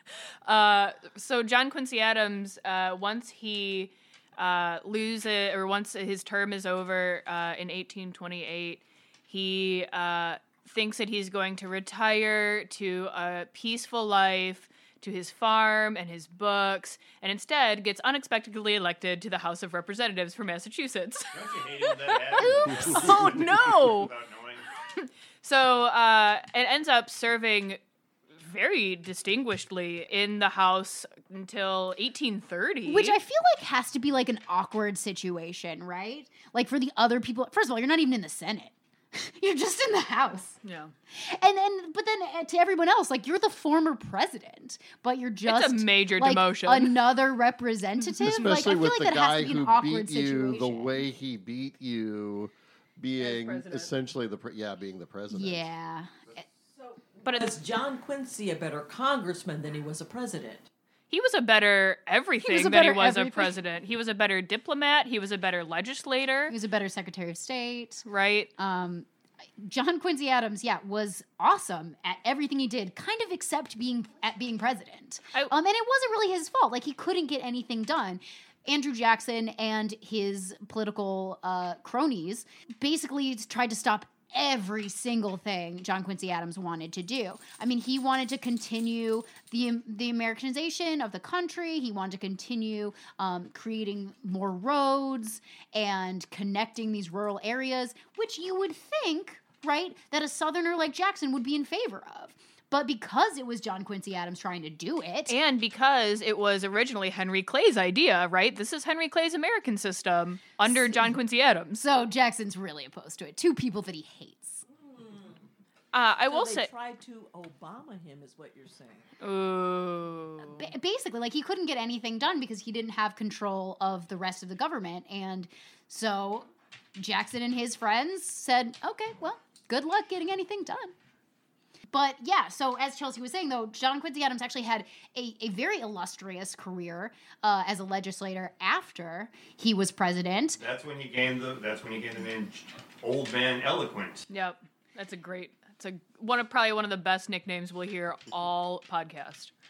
Uh, so John Quincy Adams, uh, once he uh, loses or once his term is over uh, in 1828, he uh, thinks that he's going to retire to a peaceful life, to his farm and his books, and instead gets unexpectedly elected to the House of Representatives for Massachusetts. oh no! so uh, it ends up serving very distinguishedly in the House until 1830. Which I feel like has to be like an awkward situation, right? Like for the other people. First of all, you're not even in the Senate. You're just in the House. Yeah. And then but then uh, to everyone else, like you're the former president, but you're just major like, demotion. Another representative. like I Especially feel with like the that has guy to be an who awkward beat you, the situation. way he beat you, being president. essentially the pre- yeah, being the president. Yeah. But was John Quincy a better congressman than he was a president? He was a better everything a than better he was everything. a president. He was a better diplomat. He was a better legislator. He was a better secretary of state. Right. Um, John Quincy Adams, yeah, was awesome at everything he did, kind of except being at being president. um, and it wasn't really his fault; like he couldn't get anything done. Andrew Jackson and his political uh, cronies basically tried to stop every single thing John Quincy Adams wanted to do. I mean, he wanted to continue the the Americanization of the country. He wanted to continue um, creating more roads and connecting these rural areas, which you would think, right, that a Southerner like Jackson would be in favor of. But because it was John Quincy Adams trying to do it, And because it was originally Henry Clay's idea, right? This is Henry Clay's American system under John Quincy Adams. So Jackson's really opposed to it. Two people that he hates. Uh, I So will they say, tried to Obama him, is what you're saying. Ooh. ba- basically like he couldn't get anything done because he didn't have control of the rest of the government and so jackson and his friends said okay well good luck getting anything done but yeah so as chelsea was saying though john quincy adams actually had a, a very illustrious career uh, as a legislator after he was president That's when he gained the. That's when he gained the name J- Old Man Eloquent. Yep, that's a great. That's a one of probably one of the best nicknames we'll hear all podcast.